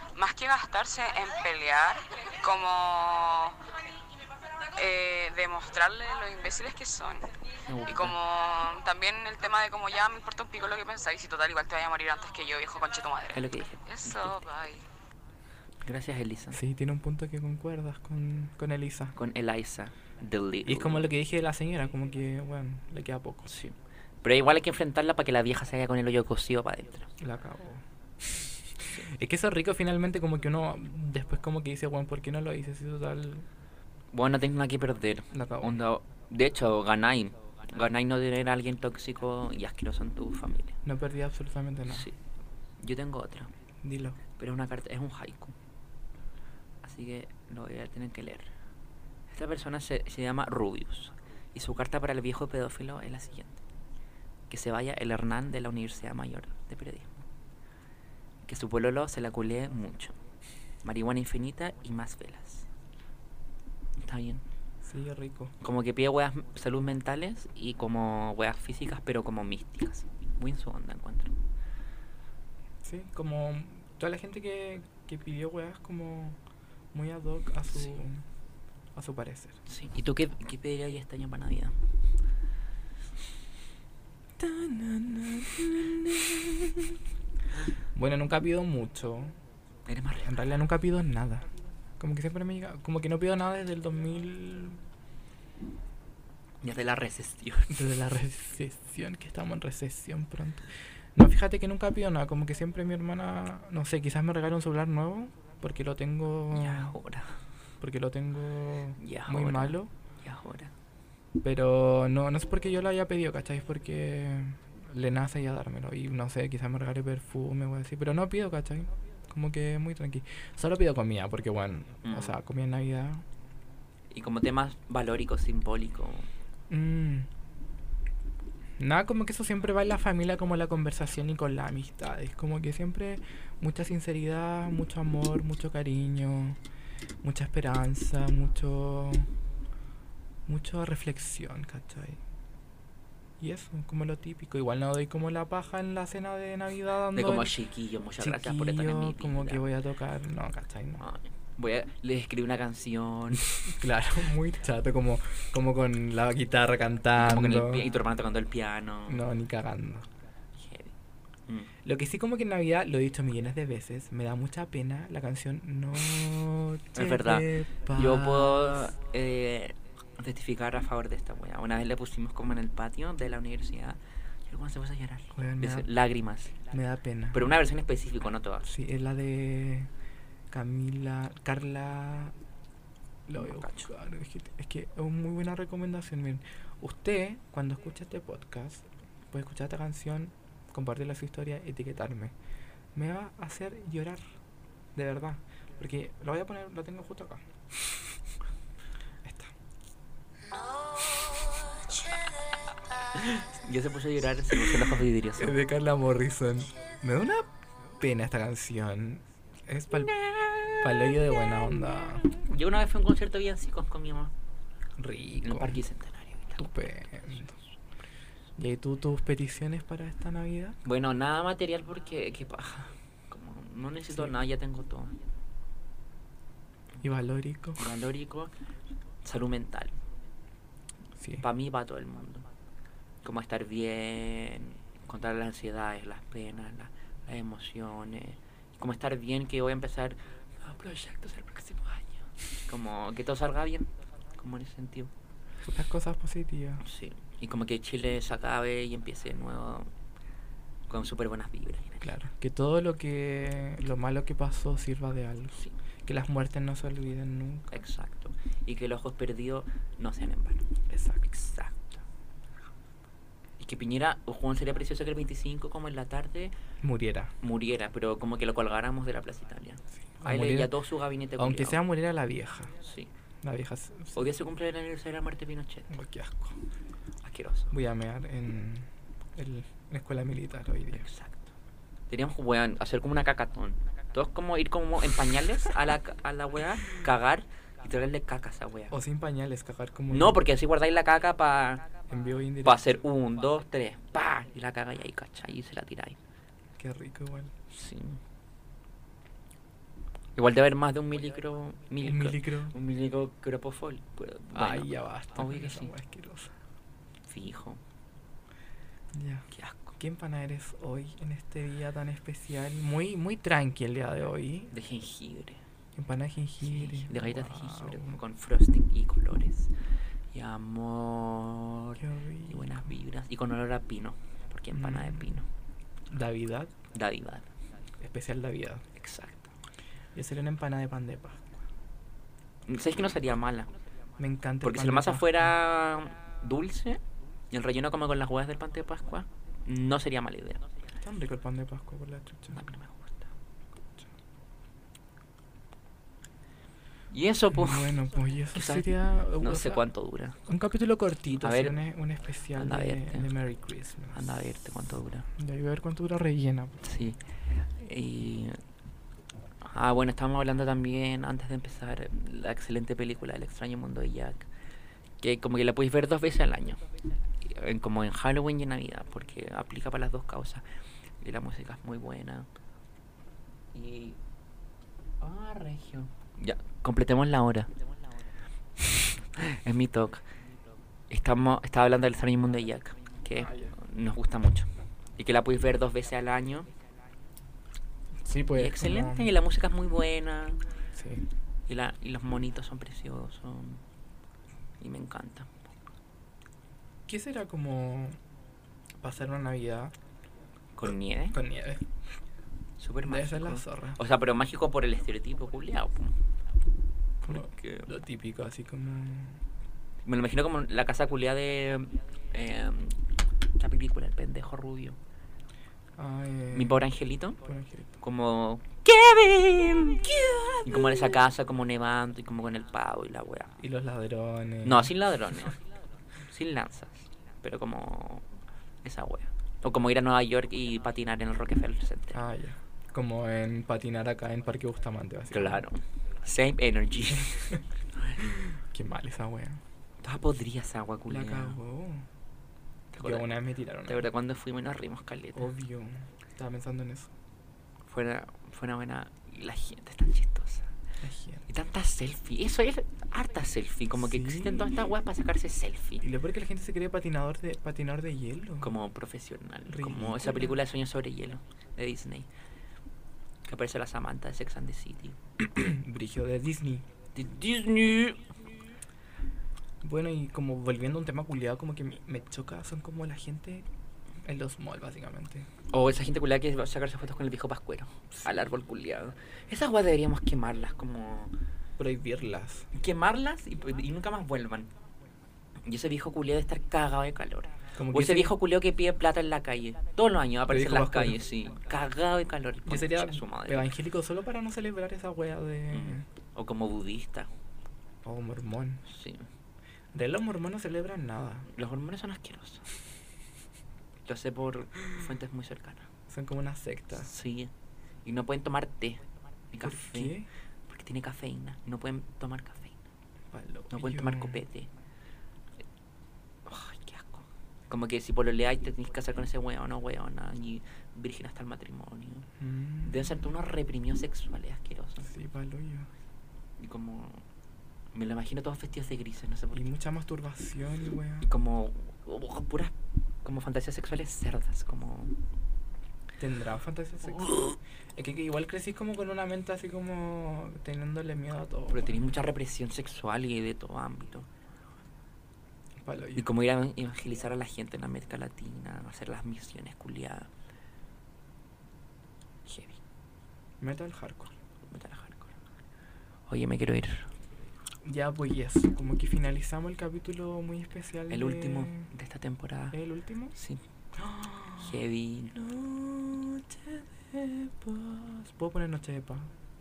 más que gastarse en pelear, como eh, demostrarle lo imbéciles que son. Me gusta. Y como también el tema de como ya me importa un pico lo que pensáis y total igual te vaya a morir antes que yo, viejo conche tu Es madre. lo que dije. Eso, bye. Gracias, Elisa. Sí, tiene un punto que concuerdas con, con Elisa. Ah. Con Eliza. The Y es como Little. lo que dije de la señora, como que, bueno, le queda poco. Sí. Pero igual hay que enfrentarla para que la vieja se vaya con el hoyo cosido para adentro. La acabó. Es que eso es rico finalmente, como que uno después como que dice, bueno, ¿por qué no lo hice? Si total, Bueno, no tengo nada que perder. la acabó. Onda- de hecho, ganáis. Ganáis no tener a alguien tóxico y asqueroso en tu familia. No perdí absolutamente nada. Sí. Yo tengo otra, Dilo. pero es una carta, es un haiku. Así que lo voy a tener que leer. Esta persona se, se llama Rubius y su carta para el viejo pedófilo es la siguiente. Que se vaya el Hernán de la Universidad Mayor de Periodismo. Que su pololo se la culee mucho. Marihuana infinita y más velas. Está bien. Sí, rico. Como que pide weas m- salud mentales y como weas físicas, pero como místicas. Muy en su onda, encuentro. Sí, como toda la gente que, que pidió weas como muy ad hoc a su, Sí. a su parecer. Sí. ¿Y tú qué, qué pedirías este año para Navidad? Bueno, nunca pido mucho. Eres más En real. realidad nunca pido nada. Como que siempre me llega, como que no pido nada desde el 2000 Ya de la recesión. Desde la recesión, que estamos en recesión pronto. No, fíjate que nunca pido nada, como que siempre mi hermana, no sé, quizás me regale un celular nuevo, porque lo tengo, Ya ahora. porque lo tengo Ya muy ahora. malo, Ya ahora. pero no, no es porque yo lo haya pedido, ¿cachai? Es porque le nace ya dármelo, y no sé, quizás me regale perfume o así, pero no pido, ¿cachai? Como que muy tranquilo. Solo pido comida, porque bueno, o Mm. sea, comida en Navidad. Y como temas valóricos, simbólicos. Mm. Nada, como que eso siempre va en la familia, como la conversación y con la amistad. Es como que siempre mucha sinceridad, mucho amor, mucho cariño, mucha esperanza, mucho. mucha reflexión, ¿cachai? Y eso, como lo típico. Igual no doy como la paja en la cena de Navidad dando. De como el chiquillo, muchas gracias por estar en mi chiquillo, vida. Ah. como que voy a tocar. No, ¿cachai? No. Ay, voy a... Les escribí una canción. Claro, muy chato, como, como con la guitarra cantando. como con el pi- y tu hermano tocando el piano. Ah, No, ni cagando. Heavy. Mm. Lo que sí como que en Navidad, lo he dicho millones de veces, me da mucha pena la canción No Es verdad. Yo puedo eh, testificar a favor de esta wea. Una vez le pusimos como en el patio de la universidad y el weón se puso a llorar. Weón, me Dice, da- Lágrimas. Me da pena. Pero una versión específica, no todas. Sí, es la de Camila, Carla... Lo voy a No cacho. buscar, Es que, es que es una muy buena recomendación. Miren, usted cuando escucha este podcast, puede escuchar esta canción, compartirla en su historia, etiquetarme. Me va a hacer llorar, de verdad. Porque lo voy a poner, lo tengo justo acá. Ahí está. Yo se puso a llorar, se puso los ojos vidriosos. Es de Carla Morrison. Me da una pena esta canción. Es pal paloyo de buena onda. Yo una vez fui a un concierto bien así con, con mi mamá. En el Rico. Parque Centenario. Estupendo. ¿Y ahí tú tus peticiones para esta Navidad? Bueno, nada material porque qué paja. Como no necesito Sí. nada, ya tengo todo. Y valórico. Valórico, salud mental. Sí. Para mí y para todo el mundo. Como estar bien, contar las ansiedades, las penas, la- las las emociones, como estar bien que voy a empezar nuevos proyectos el próximo año. Como que todo salga bien, como en ese sentido. Las cosas positivas. Sí. Y como que Chile se acabe y empiece de nuevo con súper buenas vibras. y energía. Claro. Que todo lo que. lo malo que pasó sirva de algo. Sí, Que las muertes no se olviden nunca. exacto. Y que los ojos perdidos no sean en vano. Exacto. Exacto. Y que Piñera, o Juan, sería precioso que el 25, como en la tarde, Muriera. muriera, pero como que lo colgáramos de la Plaza Italia. O Ahí muriera- leía todo su gabinete. Aunque sea culiao. muriera la vieja. Sí. La vieja. se- se- Hoy día se cumple el aniversario de la muerte de Pinochet. Oh, qué asco. Mm. Asqueroso. Voy a mear en, el- la escuela militar hoy día. Exacto. Teníamos que weón, hacer como una cacatón. Todos como ir como en pañales a la, ca- a la weá, cagar y traerle caca a esa weá. O sin pañales, cagar como. No, un- porque así guardáis la caca para En vivo y en directo. pa hacer un, dos, tres, pa Y la cagáis ahí, ¿cachai? Y se la tiráis. Qué rico, igual. Sí. Igual de haber más de un milicro. Un milicro milicro. un milicro cropofol. Cro- Ay, bueno, ya basta. obvio con que esa sí. wea asquerosa. Fijo. Ya. Qué asco. ¿Qué empanada eres hoy en este día tan especial? Muy, muy tranqui el día de hoy. De jengibre. Empanada de jengibre. Sí, de galletas de jengibre, Guau, como con frosting y colores. Y amor. Qué Y rico. buenas vibras. Y con olor a pino. Porque empanada de Mm. pino. Navidad, Dádiva. especial Navidad. Exacto. Yo sería una empanada de pan de pascua. ¿Sabes que no sería mala? Me encanta. el Porque pan si la de masa pascua. fuera dulce y el relleno como con las huevas del pan de Pascua, no sería mala idea. Tan rico el pan de pascua por la chucha. A mí no me gusta. Y eso, pues. Bueno, pues y eso Quizás- sería. uh, No o sé sea, cuánto dura. Un capítulo cortito, A así, ver, un, e- un especial anda a de, verte. de Merry Christmas. Anda a verte cuánto dura. Ya voy a ver cuánto dura rellena. po. Sí. Y... Ah, bueno, estábamos hablando también, antes de empezar, la excelente película El extraño mundo de Jack, que como que la podéis ver dos veces al año, y en- como en Halloween y en Navidad, porque aplica para las dos causas. Y la música es muy buena. Y... Ah, Regio. Ya, completemos la hora. es mi talk. Estamos, estaba hablando del extraño mundo de Jack, que nos gusta mucho. Y que la podéis ver dos veces al año. Sí, Y pues. excelente, como- y la música es muy buena. Sí. Y, la, y los monitos son preciosos. Y me encanta. ¿Qué será como pasar una Navidad Con nieve. con nieve? Súper Debe ser la mágico. zorra. O sea, pero mágico por el estereotipo culiao. po. Oh, Lo- Porque Lo típico, así como. me lo imagino como la casa culiada de eh, la película, el pendejo rubio. Ay, eh, Mi pobre angelito. por angelito. Como Kevin. Y como en esa casa, como nevando y como con el pavo y la wea. Y los ladrones. No, sin ladrones. sin lanzas. Pero como esa wea. O como ir a Nueva York y patinar en el Rockefeller Center. Ah, ya. Como en patinar acá en Parque Bustamante, básicamente. Claro. Same energy. Qué mal esa wea. Toda podría esa agua La cagó. ¿Te Yo acuerdas? una vez me tiraron. ¿Te acuerdas cuando fuimos y nos rimos caleta? Obvio. Estaba pensando en eso. Fue una, fue una buena. Y la gente es tan chistosa. La gente. Y tantas selfies. Eso es harta selfie. Como que existen Sí. todas estas weas para sacarse selfie. Y lo peor es que la gente se cree patinador de, patinador de hielo. Como profesional. Como Ridícula. esa película de Sueños sobre Hielo de Disney. Que aparece la Samantha de Sex and the City. Brigio de Disney. de Disney. Bueno, y como volviendo a un tema culiado, como que me- me choca, son como la gente en los malls, básicamente. O esa gente culiada que va a sacarse fotos con el viejo pascuero. Al árbol culiado. Esas weas deberíamos quemarlas como. Prohibirlas. Quemarlas y, y nunca más vuelvan. Y ese viejo culiado de estar cagado de calor. Como O yo ese sería- viejo culiado que pide plata en la calle. Todos los años aparece en viejo las pascuero. calles, sí. Cagado de calor. Yo sería Concha su madre. evangélico solo para no celebrar esa wea de. Mm. O como budista. Oh, mormón. Sí. De los mormones no celebran nada. Los hormones son asquerosos. Lo sé por fuentes muy cercanas. Son como una secta. Sí. Y no pueden tomar té. Ni ¿Por café. qué? Porque tiene cafeína. No pueden tomar cafeína. Palo No pueden yo. tomar copete. Ay, qué asco. Como que si pololeáis te tenés que casar con ese weón o weona. Y virgen hasta el matrimonio. Mm. Deben ser todos unos reprimidos sexuales asquerosos. Sí, palo yo. Y como. Me lo imagino todos vestidos de grises, no sé por Y qué. mucha masturbación y wea. Y como. oh, puras. Como fantasías sexuales cerdas. Como. ¿Tendrá fantasía sexual? Es que, que igual crecí como con una mente así como teniéndole miedo a todo. Pero tenéis mucha represión sexual y de todo ámbito. Palo, yo- Y como ir a evangelizar a la gente en América Latina, hacer las misiones culiadas. Heavy, Metal hardcore. metal hardcore. Oye, me quiero ir. Ya, pues yes. Como que finalizamos el capítulo muy especial. El de- último de esta temporada. ¿El último? Sí. Heavy. Noche de paz. ¿Puedo poner Noche de paz?